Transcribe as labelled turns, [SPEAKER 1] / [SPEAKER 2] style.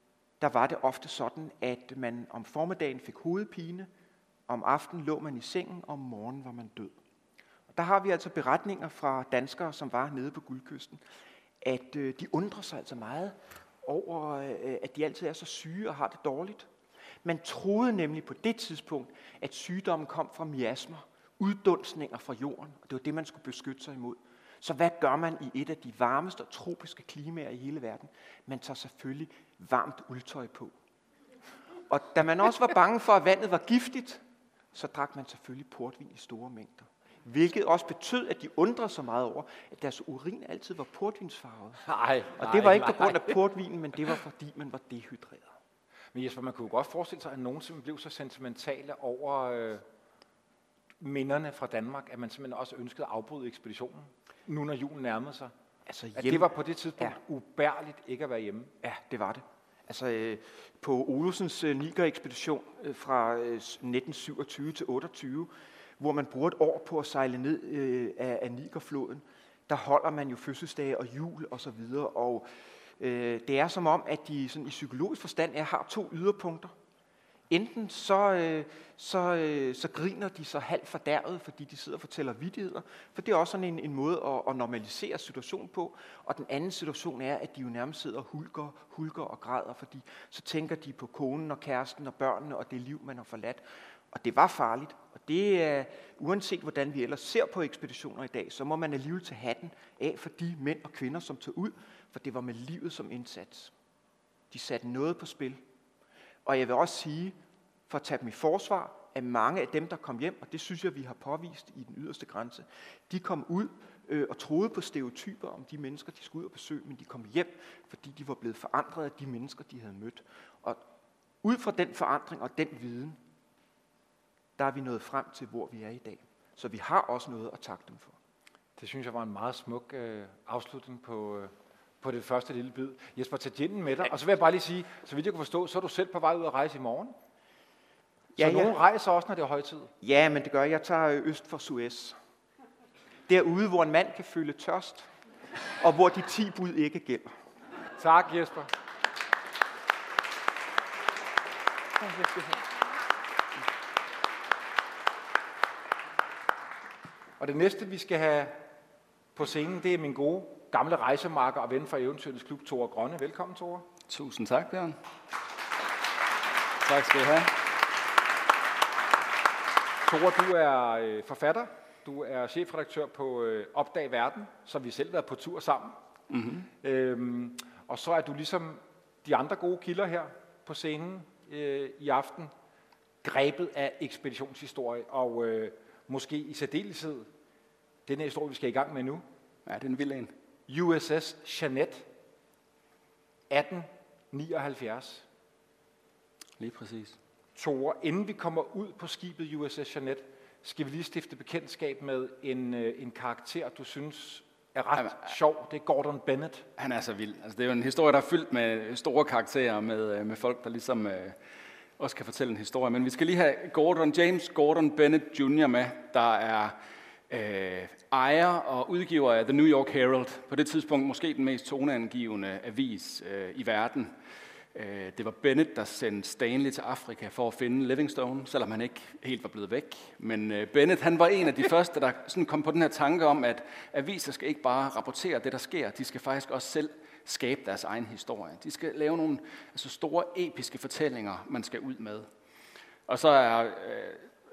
[SPEAKER 1] der var det ofte sådan, at man om formiddagen fik hovedpine, om aftenen lå man i sengen, og om morgenen var man død. Og der har vi altså beretninger fra danskere, som var nede på Guldkysten, at øh, de undrer sig altså meget over, øh, at de altid er så syge og har det dårligt. Man troede nemlig på det tidspunkt, at sygdommen kom fra miasmer, uddunstninger fra jorden, og det var det, man skulle beskytte sig imod. Så hvad gør man i et af de varmeste og tropiske klimaer i hele verden? Man tager selvfølgelig varmt uldtøj på. Og da man også var bange for, at vandet var giftigt, så drak man selvfølgelig portvin i store mængder. Hvilket også betød, at de undrede så meget over, at deres urin altid var portvinsfarvet.
[SPEAKER 2] Nej,
[SPEAKER 1] Og det var ikke på grund af portvinen, men det var fordi, man var dehydreret.
[SPEAKER 2] Men Jesper, man kunne jo godt forestille sig, at nogen simpelthen blev så sentimentale over øh, minderne fra Danmark, at man simpelthen også ønskede at afbryde ekspeditionen, nu når julen nærmede sig.
[SPEAKER 1] Altså
[SPEAKER 2] At det var på det tidspunkt ja. ubærligt ikke at være hjemme.
[SPEAKER 1] Ja, det var det. Altså øh, på Olsens øh, Niger-ekspedition øh, fra øh, 1927 til 28, hvor man bruger et år på at sejle ned øh, af, af Nigerfloden, der holder man jo fødselsdage og jul og så videre, og øh, det er som om, at de sådan, i psykologisk forstand er, har to yderpunkter. Enten så, øh, så, øh, så griner de så halvt fordærvet, fordi de sidder og fortæller vidtigheder, for det er også sådan en, en måde at, at normalisere situationen på. Og den anden situation er, at de jo nærmest sidder og hulker, hulker og græder, fordi så tænker de på konen og kæresten og børnene og det liv, man har forladt. Og det var farligt, og det er, uanset hvordan vi ellers ser på ekspeditioner i dag, så må man alligevel tage hatten af for de mænd og kvinder, som tog ud, for det var med livet som indsats. De satte noget på spil, og jeg vil også sige, for at tage dem i forsvar, at mange af dem, der kom hjem, og det synes jeg, vi har påvist i den yderste grænse, de kom ud øh, og troede på stereotyper om de mennesker, de skulle ud og besøge, men de kom hjem, fordi de var blevet forandret af de mennesker, de havde mødt. Og ud fra den forandring og den viden, der er vi nået frem til, hvor vi er i dag. Så vi har også noget at takke dem for.
[SPEAKER 2] Det synes jeg var en meget smuk øh, afslutning på, øh, på det første lille bid. Jesper, tag ginen med dig. Og så vil jeg bare lige sige, så vidt jeg kunne forstå, så er du selv på vej ud at rejse i morgen. Så
[SPEAKER 1] Ja,
[SPEAKER 2] ja,
[SPEAKER 1] ja.
[SPEAKER 2] nogen rejser også, når det er højtid.
[SPEAKER 1] Ja, men det gør jeg. Jeg tager øh, øst for Suez. Derude, hvor en mand kan føle tørst, og hvor de ti bud ikke gælder.
[SPEAKER 2] Tak, Jesper. Og det næste, vi skal have på scenen, det er min gode gamle rejsemarker og ven fra Eventyrets Klub, Tore Grønne. Velkommen, Tore.
[SPEAKER 3] Tusind tak, Bjørn. Tak skal du have.
[SPEAKER 2] Tore, du er øh, forfatter. Du er chefredaktør på øh, Opdag Verden, som vi selv har været på tur sammen.
[SPEAKER 3] Mm-hmm.
[SPEAKER 2] Øhm, og så er du ligesom de andre gode kilder her på scenen øh, i aften, grebet af ekspeditionshistorie, og øh, måske i særdeleshed den her historie, vi skal i gang med nu.
[SPEAKER 3] Ja, det er en vild en.
[SPEAKER 2] USS Jeanette, 1879.
[SPEAKER 3] Lige præcis.
[SPEAKER 2] Tore, inden vi kommer ud på skibet USS Jeanette, skal vi lige stifte bekendtskab med en, øh, en karakter, du synes er ret
[SPEAKER 3] Jamen,
[SPEAKER 2] sjov. Det er Gordon Bennett.
[SPEAKER 3] Han er så vild. Altså, det er jo en historie, der er fyldt med store karakterer, med, øh, med folk, der ligesom øh, også kan fortælle en historie. Men vi skal lige have Gordon, James Gordon Bennett Jr. med, der er øh, ejer og udgiver af The New York Herald. På det tidspunkt måske den mest toneangivende avis øh, i verden. Øh, Det var Bennett, der sendte Stanley til Afrika for at finde Livingstone, selvom han ikke helt var blevet væk. Men øh, Bennett, han var en af de første, der sådan kom på den her tanke om, at aviser skal ikke bare rapportere det, der sker, de skal faktisk også selv skabe deres egen historie. De skal lave nogle altså store episke fortællinger, man skal ud med. Og så er øh,